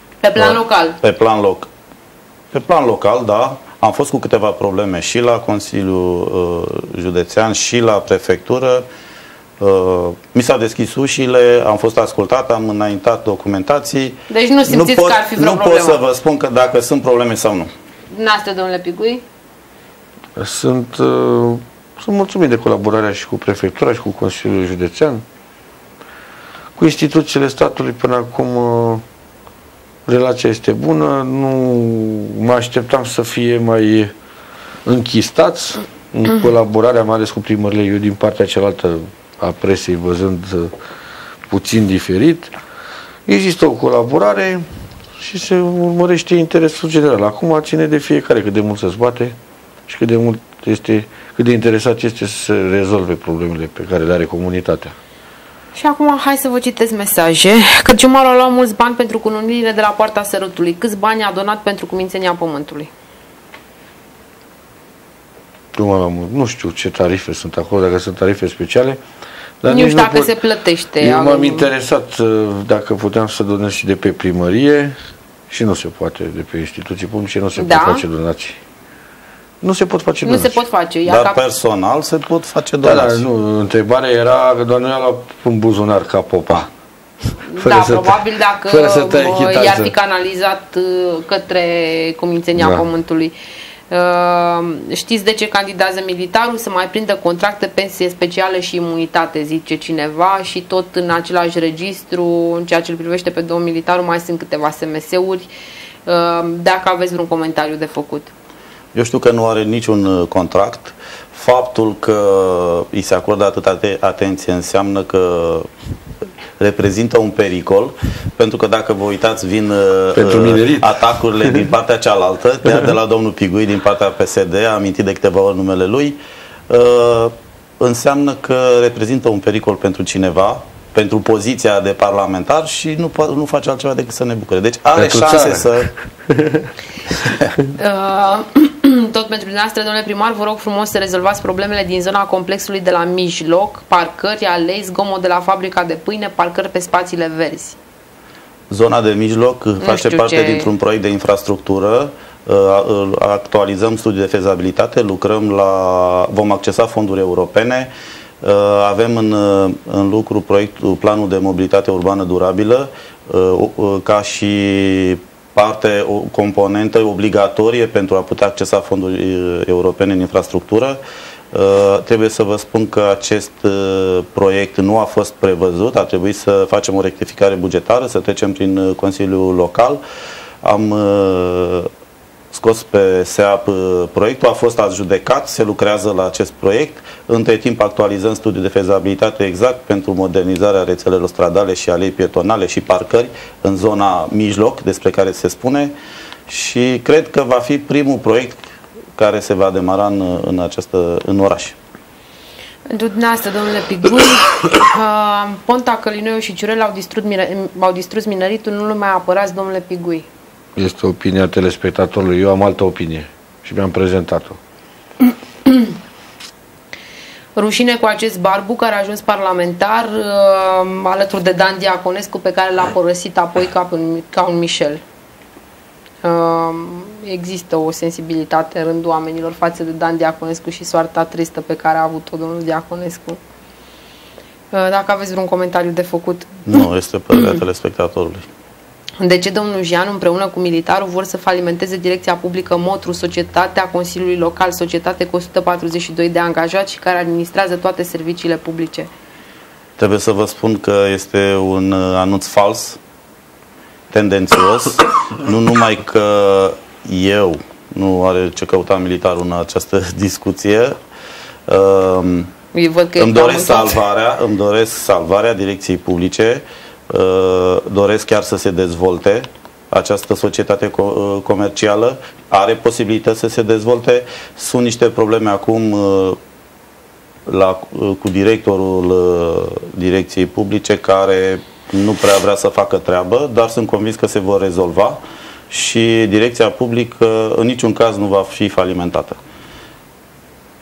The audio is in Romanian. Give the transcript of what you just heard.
Pe plan local? Pe plan local. Pe plan local, da. Am fost cu câteva probleme și la Consiliul uh, Județean și la prefectură Uh, mi s-au deschis ușile, am fost ascultat, am înaintat documentații. Deci nu simțiți nu pot, că ar fi vreo Nu problemă. pot să vă spun că dacă sunt probleme sau nu. Naste, domnule Pigui? Sunt, uh, sunt mulțumit de colaborarea și cu prefectura și cu Consiliul Județean. Cu instituțiile statului până acum uh, relația este bună. Nu mă așteptam să fie mai închistați în colaborarea mai ales cu primările, eu din partea cealaltă a presei, văzând uh, puțin diferit, există o colaborare și se urmărește interesul general. Acum ține de fiecare cât de mult se zbate și cât de mult este, cât de interesat este să rezolve problemele pe care le are comunitatea. Și acum hai să vă citesc mesaje. Că Ciumaru a luat mulți bani pentru cununirile de la poarta sărutului. Câți bani a donat pentru cumințenia pământului? Nu, nu știu ce tarife sunt acolo, dacă sunt tarife speciale. Dar nu știu dacă pot... se plătește. Eu m-am interesat uh, dacă puteam să donez și de pe primărie și nu se poate, de pe instituții publice nu se da? pot face donații. Nu se pot face donații. Nu se pot face. Ia Dar ca... personal se pot face donații. Da, da, nu, întrebarea era că doar nu la un buzunar ca popa. Fără da, probabil dacă i-ar fi canalizat uh, către Comințenia da. Pământului. Uh, știți de ce candidează militarul? Să mai prindă contracte, pensie specială și imunitate, zice cineva, și tot în același registru, în ceea ce îl privește pe domnul militarul, mai sunt câteva SMS-uri. Uh, dacă aveți vreun comentariu de făcut. Eu știu că nu are niciun uh, contract. Faptul că îi se acordă atâta atenție înseamnă că reprezintă un pericol, pentru că dacă vă uitați, vin uh, pentru uh, atacurile din partea cealaltă, de, de la domnul Pigui, din partea PSD, a amintit de câteva ori numele lui, uh, înseamnă că reprezintă un pericol pentru cineva, pentru poziția de parlamentar și nu, nu face altceva decât să ne bucure. Deci are pentru șanse țară. să... uh, tot pentru dumneavoastră, domnule primar, vă rog frumos să rezolvați problemele din zona complexului de la mijloc, parcări, aleți, zgomot de la fabrica de pâine, parcări pe spațiile verzi. Zona de mijloc nu face parte ce... dintr-un proiect de infrastructură. Uh, actualizăm studiul de fezabilitate, lucrăm la, vom accesa fonduri europene, uh, avem în, în lucru proiectul, planul de mobilitate urbană durabilă, uh, ca și parte, o componentă obligatorie pentru a putea accesa fonduri europene în infrastructură. Trebuie să vă spun că acest proiect nu a fost prevăzut, a trebuit să facem o rectificare bugetară, să trecem prin Consiliul Local. Am scos pe SEAP proiectul, a fost adjudecat, se lucrează la acest proiect. Între timp actualizăm studiul de fezabilitate exact pentru modernizarea rețelelor stradale și alei pietonale și parcări în zona mijloc, despre care se spune și cred că va fi primul proiect care se va demara în, în, această, în oraș. Pentru dumneavoastră, domnule Pigui, uh, Ponta, Călinoiu și Ciurel au distrus, au distrus mineritul, nu lumea apărați, domnule Pigui. Este opinia telespectatorului. Eu am altă opinie și mi-am prezentat-o. Rușine cu acest barbu care a ajuns parlamentar uh, alături de Dan Diaconescu pe care l-a părăsit apoi ca un, ca un Michel. Uh, există o sensibilitate în rândul oamenilor față de Dan Diaconescu și soarta tristă pe care a avut-o domnul Diaconescu. Uh, dacă aveți vreun comentariu de făcut. Nu, este părerea telespectatorului. De ce domnul Jean împreună cu militarul vor să falimenteze direcția publică Motru, societatea Consiliului Local, societate cu 142 de angajați și care administrează toate serviciile publice? Trebuie să vă spun că este un uh, anunț fals, tendențios, nu numai că eu nu are ce căuta militarul în această discuție, um, eu văd că îmi doresc salvarea, îmi doresc salvarea direcției publice, Uh, doresc chiar să se dezvolte această societate uh, comercială, are posibilități să se dezvolte. Sunt niște probleme acum uh, la, cu directorul direcției publice care nu prea vrea să facă treabă, dar sunt convins că se vor rezolva și direcția publică în niciun caz nu va fi falimentată.